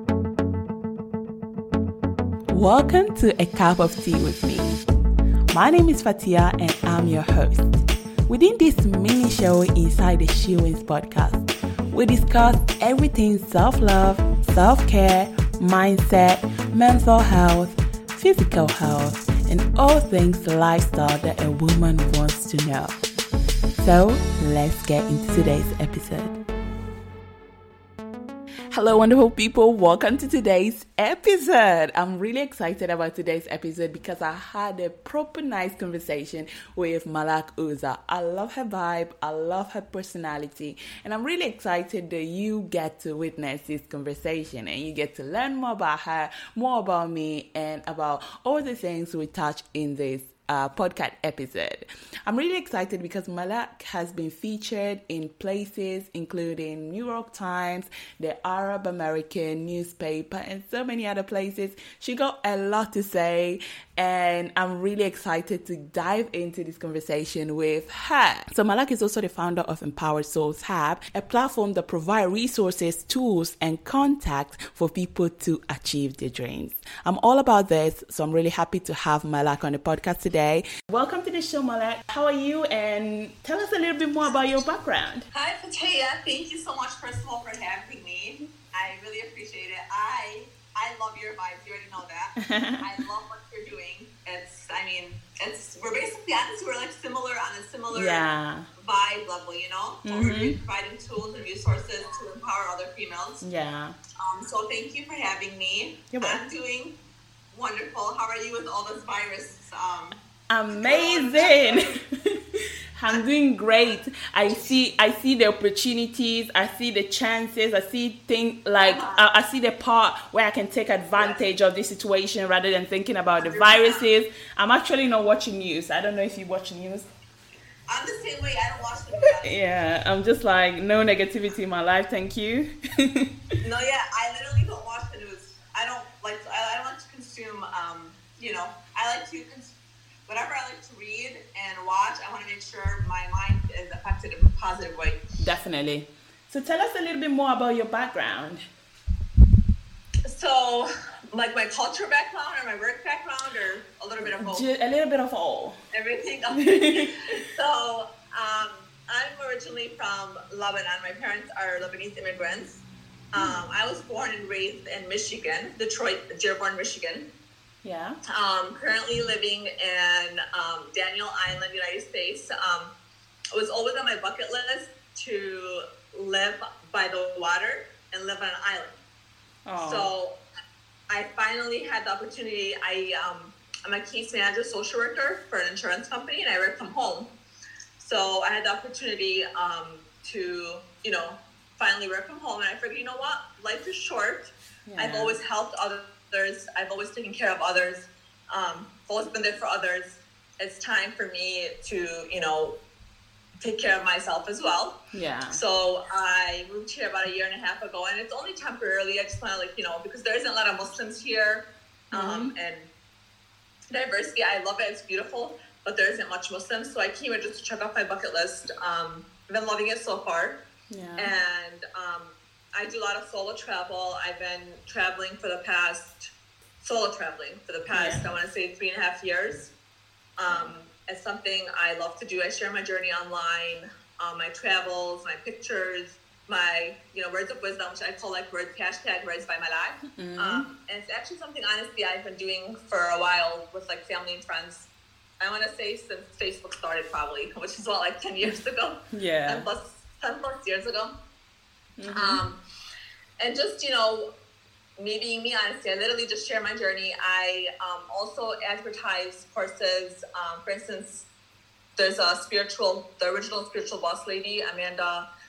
Welcome to A Cup of Tea with me. My name is Fatia and I'm your host. Within this mini show inside the She Wins podcast, we discuss everything self love, self care, mindset, mental health, physical health, and all things lifestyle that a woman wants to know. So let's get into today's episode. Hello, wonderful people. Welcome to today's episode. I'm really excited about today's episode because I had a proper nice conversation with Malak Uza. I love her vibe, I love her personality, and I'm really excited that you get to witness this conversation and you get to learn more about her, more about me, and about all the things we touch in this uh, podcast episode. I'm really excited because Malak has been featured in places including New York Times, the Arab American newspaper, and so many other places. She got a lot to say, and I'm really excited to dive into this conversation with her. So, Malak is also the founder of Empowered Souls Hub, a platform that provides resources, tools, and contacts for people to achieve their dreams. I'm all about this, so I'm really happy to have Malak on the podcast today. Welcome to the show, Malak. How are you? And tell us a little bit more about your background. Hi, Fatia. Thank you so much, first of all, for having me. I really appreciate it. I I love your vibes. You already know that. I love what you're doing. It's, I mean, it's we're basically honestly we're like similar on a similar Yeah. vibe level, you know. So Mhm. We're providing tools and resources to empower other females. Yeah. Um, so thank you for having me. You're welcome. I'm doing wonderful. How are you with all this virus? Um, Amazing. I'm doing great. I see I see the opportunities, I see the chances, I see things like I, I see the part where I can take advantage of the situation rather than thinking about the viruses. I'm actually not watching news. I don't know if you watch news. I'm the same way. I don't watch the news. Yeah, I'm just like no negativity in my life, thank you. No, yeah, I literally don't watch the news. I don't like. I, I don't like to consume. Um, you know, I like to cons- whatever I like to read and watch. I want to make sure my mind is affected in a positive way. Definitely. So tell us a little bit more about your background. So, like my culture background or my work background or a little bit of. Ju- A little bit of all. Everything. Okay. so, um, I'm originally from Lebanon. My parents are Lebanese immigrants. Um, I was born and raised in Michigan, Detroit, Dearborn, Michigan. Yeah. um, currently living in um, Daniel Island, United States. Um, it was always on my bucket list to live by the water and live on an island. Oh. So I finally had the opportunity. I um, I'm a case manager, social worker for an insurance company, and I work from home. So I had the opportunity um, to, you know, finally work from home, and I figured, you know what, life is short. Yeah. I've always helped others. I've always taken care of others. Um, always been there for others. It's time for me to, you know, take care of myself as well. yeah. So I moved here about a year and a half ago, and it's only temporarily. I just want to, like, you know, because there isn't a lot of Muslims here, um, and diversity. I love it; it's beautiful, but there isn't much Muslims. So I came here just to check off my bucket list. Um, I've been loving it so far Yeah. and um, I do a lot of solo travel. I've been traveling for the past solo traveling for the past Yeah. I want to say three and a half years. Um, it's something I love to do. I share my journey online, um, my travels, my pictures, my you know words of wisdom, which I call like words hashtag words by my life. Mhm. Um, and it's actually something honestly I've been doing for a while with like family and friends. I want to say since Facebook started probably, which is what like ten years ago. yeah. 10 plus, 10 plus years ago. Mhm. Um, and just, you know, me being me, honestly, I literally just share my journey. I um, also advertise courses. Um, for instance, there's a spiritual, the original spiritual boss lady, Amanda,